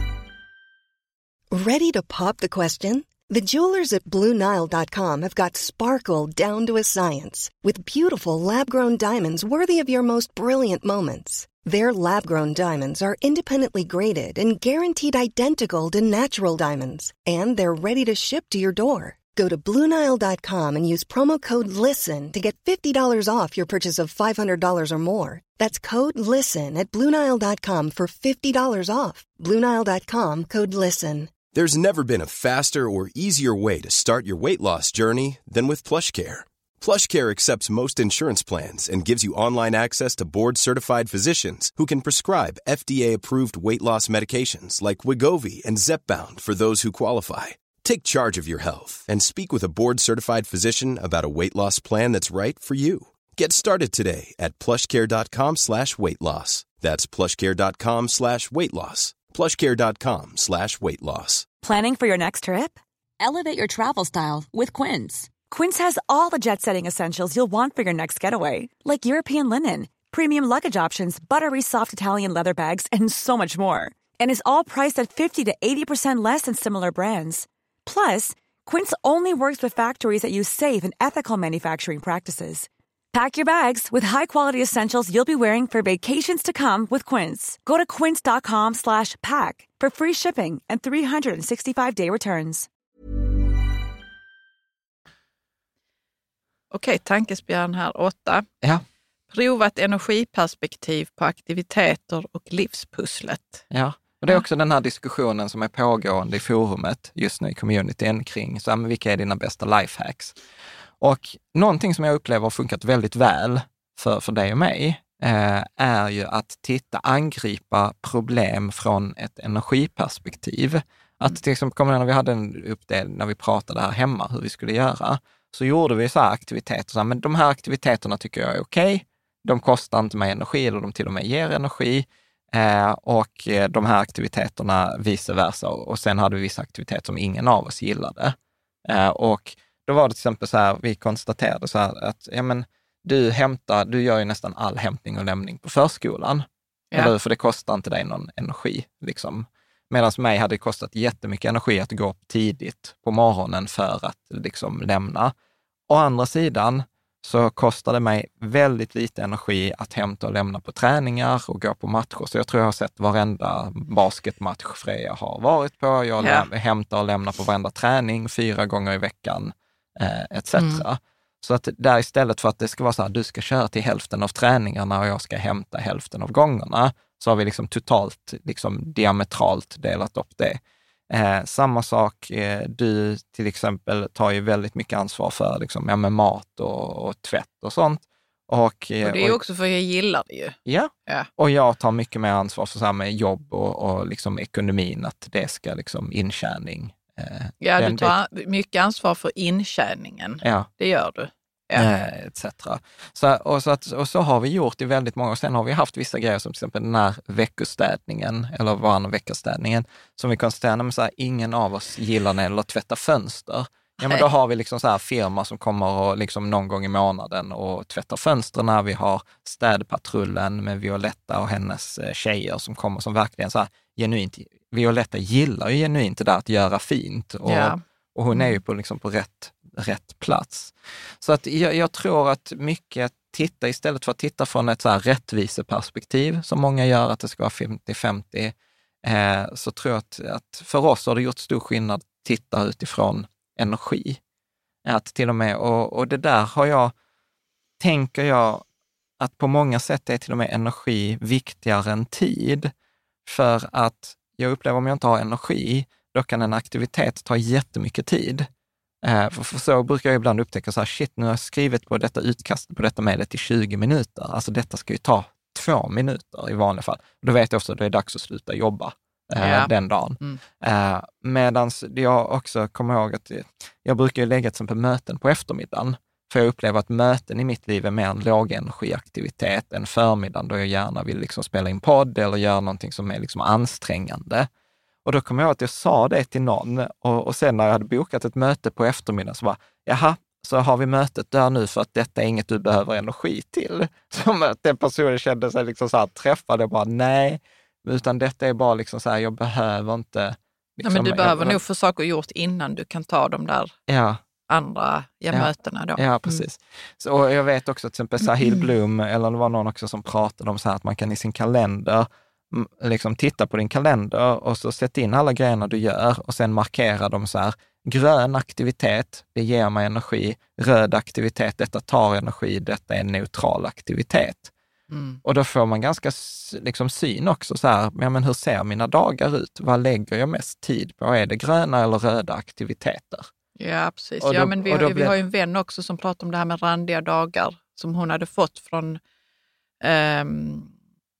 Ready to pop the question? The jewelers at BlueNile.com have got sparkle down to a science with beautiful lab grown diamonds worthy of your most brilliant moments. Their lab grown diamonds are independently graded and guaranteed identical to natural diamonds, and they're ready to ship to your door. Go to BlueNile.com and use promo code LISTEN to get $50 off your purchase of $500 or more. That's code LISTEN at BlueNile.com for $50 off. BlueNile.com code LISTEN. There's never been a faster or easier way to start your weight loss journey than with PlushCare. PlushCare accepts most insurance plans and gives you online access to board-certified physicians who can prescribe FDA-approved weight loss medications like Wigovi and Zepbound for those who qualify. Take charge of your health and speak with a board-certified physician about a weight loss plan that's right for you. Get started today at plushcare.com slash weight loss. That's plushcare.com slash weight loss. plushcare.com slash weight loss. Planning for your next trip? Elevate your travel style with Quince. Quince has all the jet setting essentials you'll want for your next getaway, like European linen, premium luggage options, buttery soft Italian leather bags, and so much more. And is all priced at 50 to 80% less than similar brands. Plus, Quince only works with factories that use safe and ethical manufacturing practices. Pack your bags with high-quality essentials you'll be wearing for vacations to come with Quince. Go to quince.com slash pack for free shipping and 365-day returns. Okej, tankespjärn här, åtta. Ja, Prova ett energiperspektiv på aktiviteter och livspusslet. ja. Och det är också den här diskussionen som är pågående i forumet just nu i communityn kring så här, men vilka är dina bästa lifehacks? Och någonting som jag upplever har funkat väldigt väl för, för dig och mig eh, är ju att titta, angripa problem från ett energiperspektiv. Att till exempel, kommer ihåg när vi hade en uppdelning, när vi pratade här hemma, hur vi skulle göra, så gjorde vi så här aktiviteter, så här, men de här aktiviteterna tycker jag är okej, de kostar inte mig energi eller de till och med ger energi. Eh, och eh, de här aktiviteterna vice versa. Och sen hade vi vissa aktiviteter som ingen av oss gillade. Eh, och då var det till exempel så här, vi konstaterade så här att ja, men, du, hämtar, du gör ju nästan all hämtning och lämning på förskolan. Ja. Eller? För det kostar inte dig någon energi. Liksom. Medan mig hade det kostat jättemycket energi att gå upp tidigt på morgonen för att liksom, lämna. Å andra sidan så kostar det mig väldigt lite energi att hämta och lämna på träningar och gå på matcher. Så jag tror jag har sett varenda basketmatch Freja har varit på. Jag Ja. hämtar och lämnar på varenda träning fyra gånger i veckan, eh, etc. Så att där istället för att det ska vara så här, du ska köra till hälften av träningarna och jag ska hämta hälften av gångerna, så har vi liksom totalt, liksom diametralt delat upp det. Eh, samma sak, eh, du till exempel tar ju väldigt mycket ansvar för liksom, ja, med mat och, och tvätt och sånt. Och, eh, Och det är ju också för jag gillar det ju. ja, Ja. och jag tar mycket mer ansvar för så här med jobb och, och liksom ekonomin, att det ska liksom intjäning. Eh, Ja, du tar mycket ansvar för intjäningen. Ja, Det gör du. Ja. eh, etc. Så, och, så att, och så har vi gjort i väldigt många, och sen har vi haft vissa grejer som till exempel den här veckostädningen, eller varannan veckostädningen, som vi men så här, ingen av oss gillar när det tvätta fönster. Ja, men då har vi liksom så här firma som kommer och liksom någon gång i månaden och tvättar fönstren. Vi har städpatrullen med Violetta och hennes eh, tjejer som kommer som verkligen så här genuint, Violetta gillar ju genuint det där att göra fint. Och, Ja. och hon är ju på, liksom på rätt, rätt plats. Så att jag, jag tror att mycket titta, istället för att titta från ett så här rättviseperspektiv, som många gör, att det ska vara 50-50, eh, så tror jag att, att för oss har det gjort stor skillnad att titta utifrån energi. Att till och med, och, och det där har jag, tänker jag, att på många sätt är till och med energi viktigare än tid. För att jag upplever om jag inte har energi, då kan en aktivitet ta jättemycket tid. Eh, för, för så brukar jag ibland upptäcka så här, shit, nu har jag skrivit på detta utkastet på detta mejlet i 20 minuter. Alltså detta ska ju ta två minuter i vanliga fall. Då vet jag också att det är dags att sluta jobba eh, Ja. den dagen. Mm. Eh, Medan jag också kommer ihåg att jag brukar lägga till exempel möten på eftermiddagen. För jag upplever att möten i mitt liv är mer en lågenergiaktivitet än förmiddagen då jag gärna vill liksom spela in podd eller göra någonting som är liksom ansträngande. Och då kommer jag ihåg att jag sa det till någon och, och sen när jag hade bokat ett möte på eftermiddagen så bara, jaha, så har vi mötet där nu för att detta är inget du behöver energi till. Som att den personen kände sig liksom så här träffad och bara, nej, utan detta är bara liksom så här, jag behöver inte ja, men du behöver nog få saker gjort innan du kan ta de där ja, andra ja, mötena. Då. Ja, precis. Så, och jag vet också till exempel Sahil Bloom, eller det var någon också som pratade om så här att man kan i sin kalender mm, liksom titta på din kalender och så sätta in alla grejerna du gör och sen markera dem så här. Grön aktivitet, det ger mig energi. Röd aktivitet, detta tar energi. Detta är en neutral aktivitet. Mm. Och då får man ganska liksom, syn också. Så här, ja, men hur ser mina dagar ut? Vad lägger jag mest tid på? Är det gröna eller röda aktiviteter? Ja, precis. Och ja, då- men vi, då vi blir- har ju en vän också som pratar om det här med randiga dagar som hon hade fått från ehm,